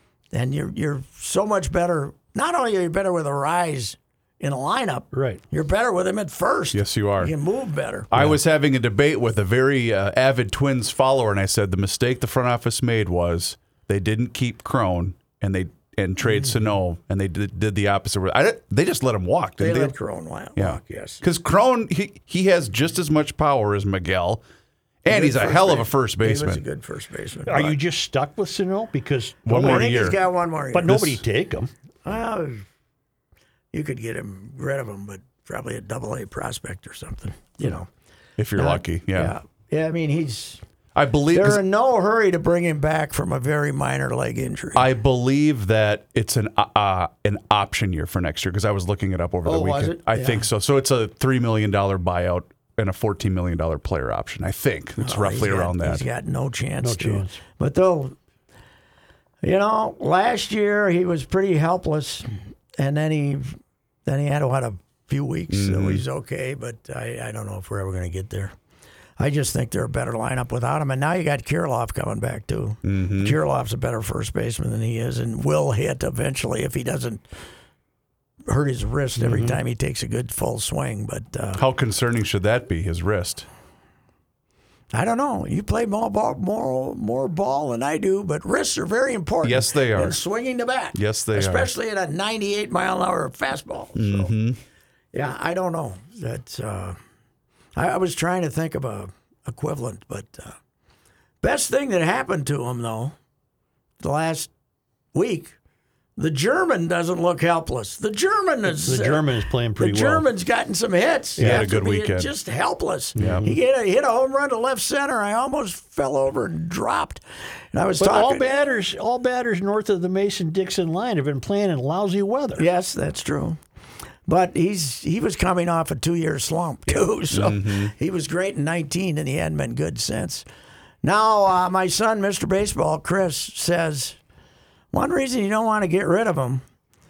and you're you're so much better. Not only are you better with a rise in a lineup. Right. You're better with him at first. Yes, you are. You can move better. I was having a debate with a very uh, avid Twins follower, and I said the mistake the front office made was they didn't keep Crone and they and Mm. trade Sano, and they did, did the opposite. I, don't- they just let him walk. They Didn't let Crone walk. Yeah. Yes. Because Crone, he, he has just as much power as Miguel, and he's a hell of a first He was a baseman. good first baseman. Are you just stuck with Sano because One I more think year. he's got one more year. but nobody take him? Well, you could get him rid of him, but probably a double A prospect or something. You know. If you're lucky, yeah. Yeah. Yeah. I mean, he's I believe. 'cause they're in no hurry to bring him back from a very minor leg injury. I believe that it's an uh, uh, an option year for next year because I was looking it up over the Oh, was weekend. it? I think so. So it's a three million dollar buyout and a fourteen million dollar player option. I think it's roughly Oh, He's got- around that. He's got no chance. No to. chance. But though, you know, last year he was pretty helpless, and then he then he had what a few weeks, Mm-hmm. so he's okay. But I, I don't know if we're ever going to get there. I just think they're a better lineup without him, and now you got Kirilov coming back too. Mm-hmm. Kirilov's a better first baseman than he is, and will hit eventually if he doesn't hurt his wrist every Mm-hmm. time he takes a good full swing. But uh, How concerning should that be? His wrist. I don't know. You play more ball, more, more ball than I do, but wrists are very important. Yes, they are. In swinging the bat. Yes, they are. especially at a 98 mile an hour fastball. So, Mm-hmm. yeah, I don't know. That's. Uh, I, I was trying to think of a equivalent, but uh, best thing that happened to him though, the last week, the German doesn't look helpless. The German is uh, The German is playing pretty the well. German's gotten some hits. had a after good being weekend. Just helpless. He hit a, hit a home run to left center. I almost fell over and dropped. And I was But all talking. batters, all batters north of the Mason-Dixon line have been playing in lousy weather. Yes, that's true. But he's he was coming off a two year slump too, so Mm-hmm. he was great in nineteen, and he hadn't been good since. Now uh, my son, Mr. Baseball, Chris says one reason you don't want to get rid of him